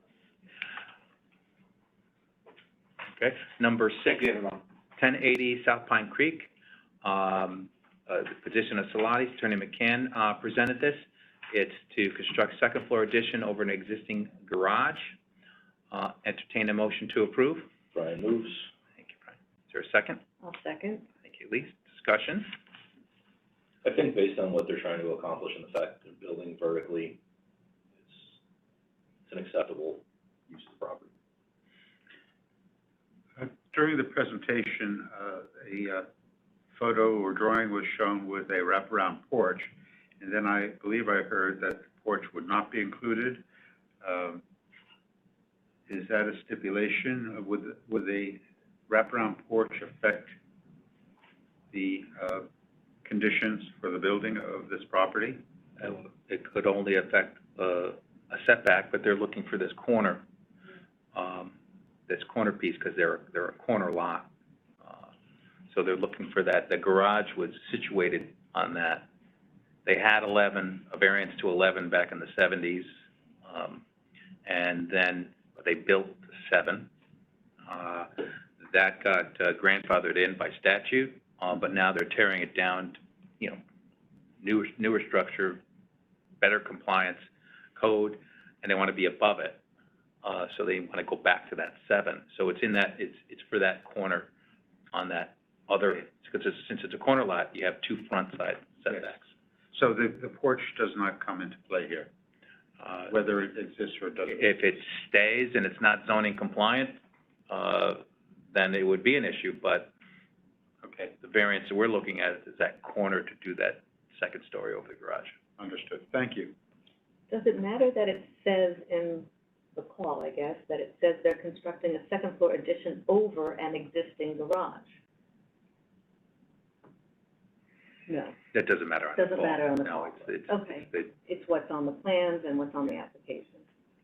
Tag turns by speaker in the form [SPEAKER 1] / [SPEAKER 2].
[SPEAKER 1] Okay, number six, ten eighty South Pine Creek. Um, uh, the position of Salatis, Attorney McCann, uh, presented this. It's to construct second floor addition over an existing garage. Uh, entertain a motion to approve.
[SPEAKER 2] Brian moves.
[SPEAKER 1] Thank you, Brian. Is there a second?
[SPEAKER 3] I'll second.
[SPEAKER 1] Thank you, Elise. Discussion?
[SPEAKER 2] I think based on what they're trying to accomplish and the fact that they're building vertically, it's, it's an acceptable use of the property.
[SPEAKER 4] Uh, During the presentation, uh, a, uh, photo or drawing was shown with a wraparound porch, and then I believe I heard that the porch would not be included. Um, is that a stipulation? Would, would a wraparound porch affect the, uh, conditions for the building of this property?
[SPEAKER 1] Uh, It could only affect uh, a setback, but they're looking for this corner, um, this corner piece, because they're, they're a corner lot. Uh, So they're looking for that. The garage was situated on that. They had 11, a variance to 11 back in the 70s. um, And then they built seven. Uh, That got uh, grandfathered in by statute, uh, but now they're tearing it down, to, you know, newer, newer structure, better compliance code, and they want to be above it. Uh, so they want to go back to that seven. So it's in that, it's, it's for that corner on that other, because it's, since it's a corner lot, you have two front side setbacks.
[SPEAKER 4] So the, the porch does not come into play here,
[SPEAKER 1] Uh,
[SPEAKER 4] whether it exists or doesn't.
[SPEAKER 1] if it stays and it's not zoning compliant, uh, then it would be an issue, but
[SPEAKER 4] Okay,
[SPEAKER 1] the variance that we're looking at is that corner to do that second story over the garage.
[SPEAKER 4] understood. Thank you.
[SPEAKER 3] Does it matter that it says in the call, I guess, that it says they're constructing a second floor addition over an existing garage? No,
[SPEAKER 1] That doesn't matter on the
[SPEAKER 3] Doesn't
[SPEAKER 1] plan.
[SPEAKER 3] matter on the
[SPEAKER 1] No, it's, it's,
[SPEAKER 3] okay.
[SPEAKER 1] it's-
[SPEAKER 3] It's what's on the plans and what's on the application.